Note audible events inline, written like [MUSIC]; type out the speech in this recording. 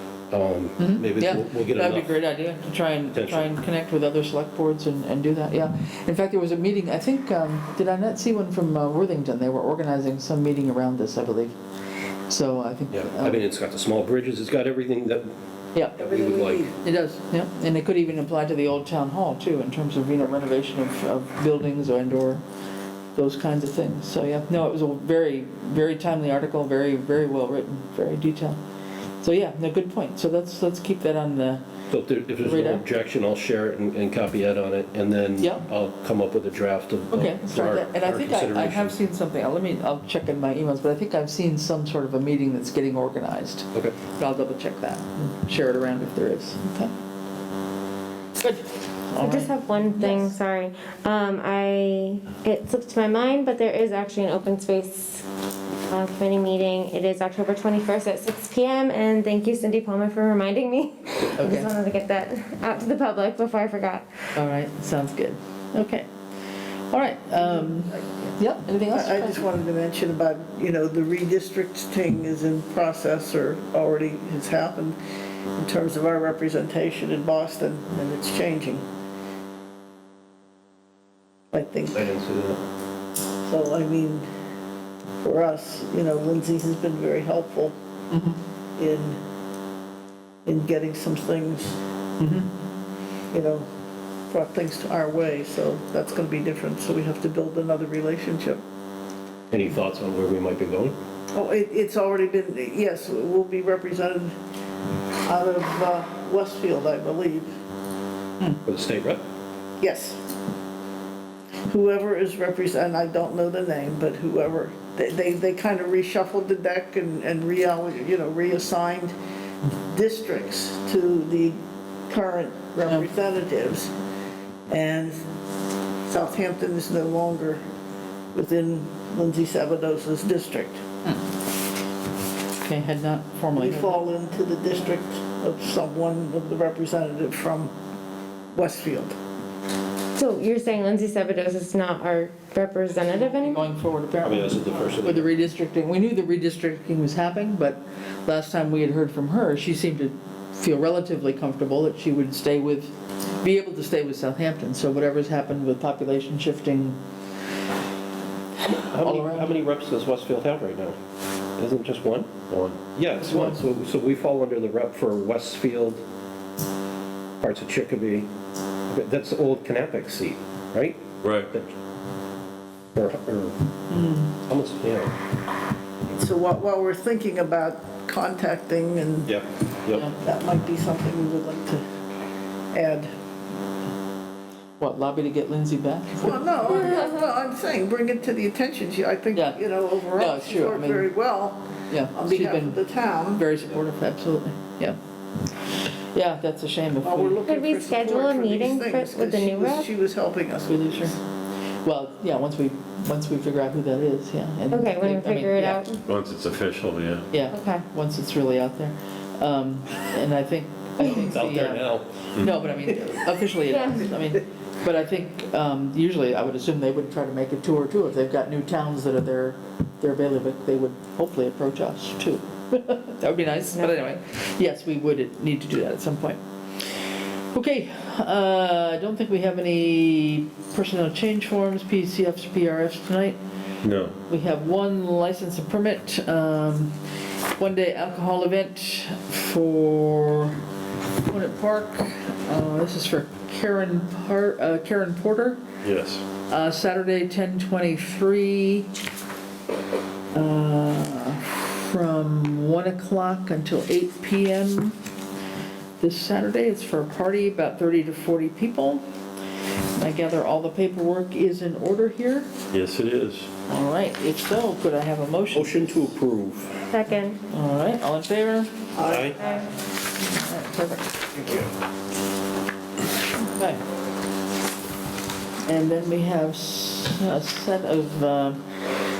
um, maybe Mm-hmm. Yeah, we'll we'll get that'd be a enough. great idea, to try and, Potential. try and connect with other select boards and, and do that, yeah. In fact, there was a meeting, I think, um, did I not see one from uh, Worthington? They were organizing some meeting around this, I believe. So I think. Yeah, um, I mean, it's got the small bridges, it's got everything that Yeah, that we would like. it does, yeah, and it could even apply to the old town hall too, in terms of, you know, renovation of, of buildings and or those kinds of things, so yeah, no, it was a very, very timely article, very, very well written, very detailed. So yeah, no, good point, so let's, let's keep that on the, So if there- if there's Rita? no objection, I'll share it and and copy Ed on it, and then Yeah. I'll come up with a draft of. Okay, of start our- that, and I our think I, I have considerations. seen something, I'll- let me, I'll check in my emails, but I think I've seen some sort of a meeting that's getting organized. Okay. But I'll double check that, and share it around if there is, okay? Good. All I just right. have one thing, Yes. sorry. Um, I, it slipped my mind, but there is actually an open space uh, committee meeting. It is October 21st at 6 PM, and thank you Cindy Palmer for reminding me. [LAUGHS] I Okay. just wanted to get that out to the public before I forgot. All right, sounds good, okay. All right, um, yeah, anything else? I I just wanted to mention about, you know, the redistrict thing is in process or already has happened in terms of our representation in Boston, and it's changing. I think, I didn't see that. so I mean, for us, you know, Lindsay has been very helpful in, in getting some things, you know, brought things to our way, so that's gonna be different, so we have to build another relationship. Any thoughts on where we might be going? Oh, it, it's already been, yes, we'll be represented out of uh, Westfield, I believe. For the state rep? Yes. Whoever is represent, I don't know the name, but whoever, they, they, they kind of reshuffled the deck and, and reall, you know, reassigned districts to the current representatives. And Southampton is no longer within Lindsay Sabadosa's district. Okay, had not formally. We fall into the district of someone, of the representative from Westfield. So you're saying Lindsay Sabados is not our representative anymore? Going forward I apparently. mean, this is the first. of With the the- redistricting, we knew the redistricting was happening, but last time we had heard from her, she seemed to feel relatively comfortable that she would stay with, be able to stay with Southampton. So whatever's happened with population shifting, How all many, around. how many reps does Westfield have right now? Isn't it just one? One. Yeah, it's one. So, so we fall under the rep for Westfield, parts of Chicopee. Okay, That's the old Knappich seat, right? Right. Or, or, almost, yeah. So while, while we're thinking about contacting and Yep, Yeah. yep. that might be something we would like to add. what, lobby to get Lindsay back? Well, no, I'm- well, I'm saying, bring it to the attention, she, I think, Yeah. you know, No, overall, it's she's true. I worked mean- very well Yeah, on she's behalf of been the town. very supportive, absolutely, yeah. Yeah, that's a shame if While we, we're looking Could we for support schedule a for these meeting for- things, with the 'cause she new was- rep? She was helping us we with lose her. Well, yeah, once we, once we figure out who that is, yeah. and- Okay, I when we mean, figure it yeah. out. Once it's official, yeah. Yeah. Okay. Once it's really out there. Um, and I think, I think It's the, out there uh, now. no, but I mean, officially, it is. I mean, but I think, um, usually I would assume they would try to make a tour too. If they've got new towns that are their, their bailiwick, they would hopefully approach us too. [LAUGHS] That would be nice, but anyway, yes, we would need to do that at some point. Okay, uh, I don't think we have any personnel change forms, PCFs, PRFs tonight. No. We have one license and permit, um, one-day alcohol event for Conant Park. Uh, This is for Karen Par, uh, Karen Porter, Yes. uh, Saturday, 10/23, uh, from 1 o'clock until 8 PM this Saturday. It's for a party, about 30 to 40 people. I gather all the paperwork is in order here. Yes, it is. All right, if so, could I have a motion? Motion to approve. Second. All right, all in favor? Aye. Okay. All right, perfect. Thank you. Okay. And then we have s- a set of uh,